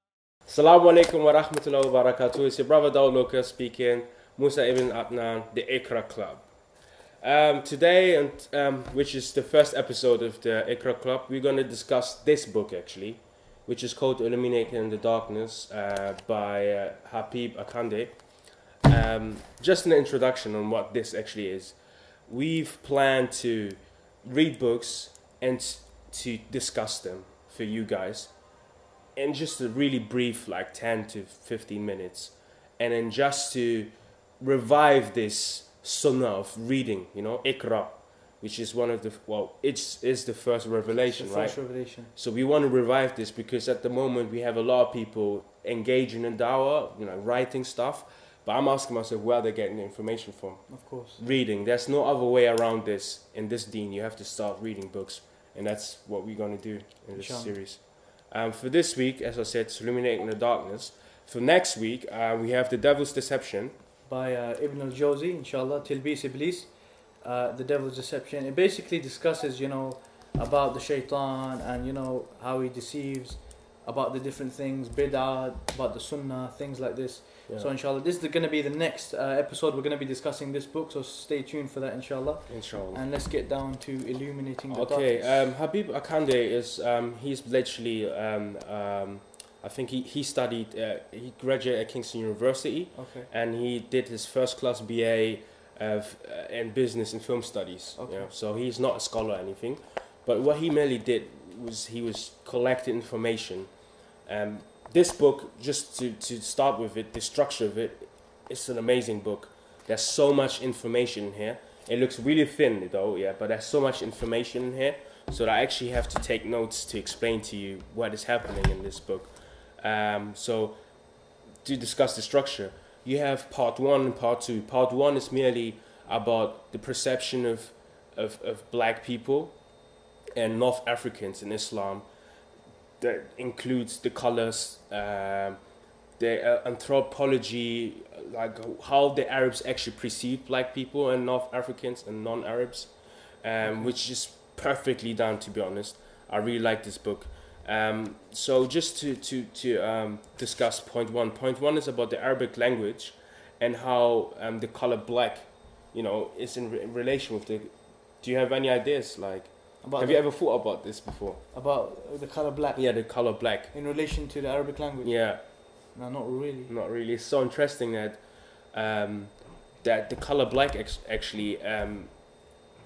alaikum wa rahmatullahi wa barakatuh. It's your brother Daud Lucas speaking, Musa ibn Adnan, the Ikra Club. Um, today, and um, which is the first episode of the IQRA Club, we're going to discuss this book actually, which is called Illuminating the Darkness uh, by uh, Habib Akande. Um, just an introduction on what this actually is. We've planned to read books and to discuss them for you guys in just a really brief like 10 to 15 minutes and then just to revive this sunnah of reading you know ikra which is one of the well it's is the first revelation the right first revelation. so we want to revive this because at the moment we have a lot of people engaging in dawah you know writing stuff. But i'm asking myself where they're getting the information from. Of course. reading. There's no other way around this in this deen. You have to start reading books. And that's what we're going to do in this Inshallah. series. Um, for this week as i said it's illuminating the darkness. For next week uh, we have the devil's deception By uh, Ibn al-Jawzi, inshallah, Talbis Iblis, uh, The Devil's Deception. It basically discusses, you know, about the shaitan and, you know, how he deceives, about the different things, bid'ah, about the sunnah, things like this. yeah, So inshallah, this is going to be the next uh, episode. We're going to be discussing this book, so stay tuned for that, inshallah. inshallah And let's get down to illuminating the okay darkness. um, habib akande is um, he's literally um, um, i think he, he studied uh, he graduated at kingston university okay. and he did his first class BA of uh, in business and film studies. you know, so he's not a scholar or anything, but what he mainly did was he was collecting information. Um, this book, just to, to start with it, the structure of it, it's an amazing book. There's so much information in here. It looks really thin though, yeah, but there's so much information in here, so that I actually have to take notes to explain to you what is happening in this book. Um, so to discuss the structure. You have part one and part two. Part one is merely about the perception of, of, of black people and North Africans in Islam. That includes the colors, um, the uh, anthropology, like how the Arabs actually perceive black people and North Africans and non-Arabs, um, which is perfectly done to be honest. I really like this book. Um, so just to to to um, discuss point one. Point one is about the Arabic language and how um, the color black, you know, is in, re- in relation with the. Do you have any ideas? Like, About, have the, you ever thought about this before? about the color black Yeah, the color black. in relation to the Arabic language? Yeah, No, not really. not really. It's so interesting that um, that the color black ex- actually um,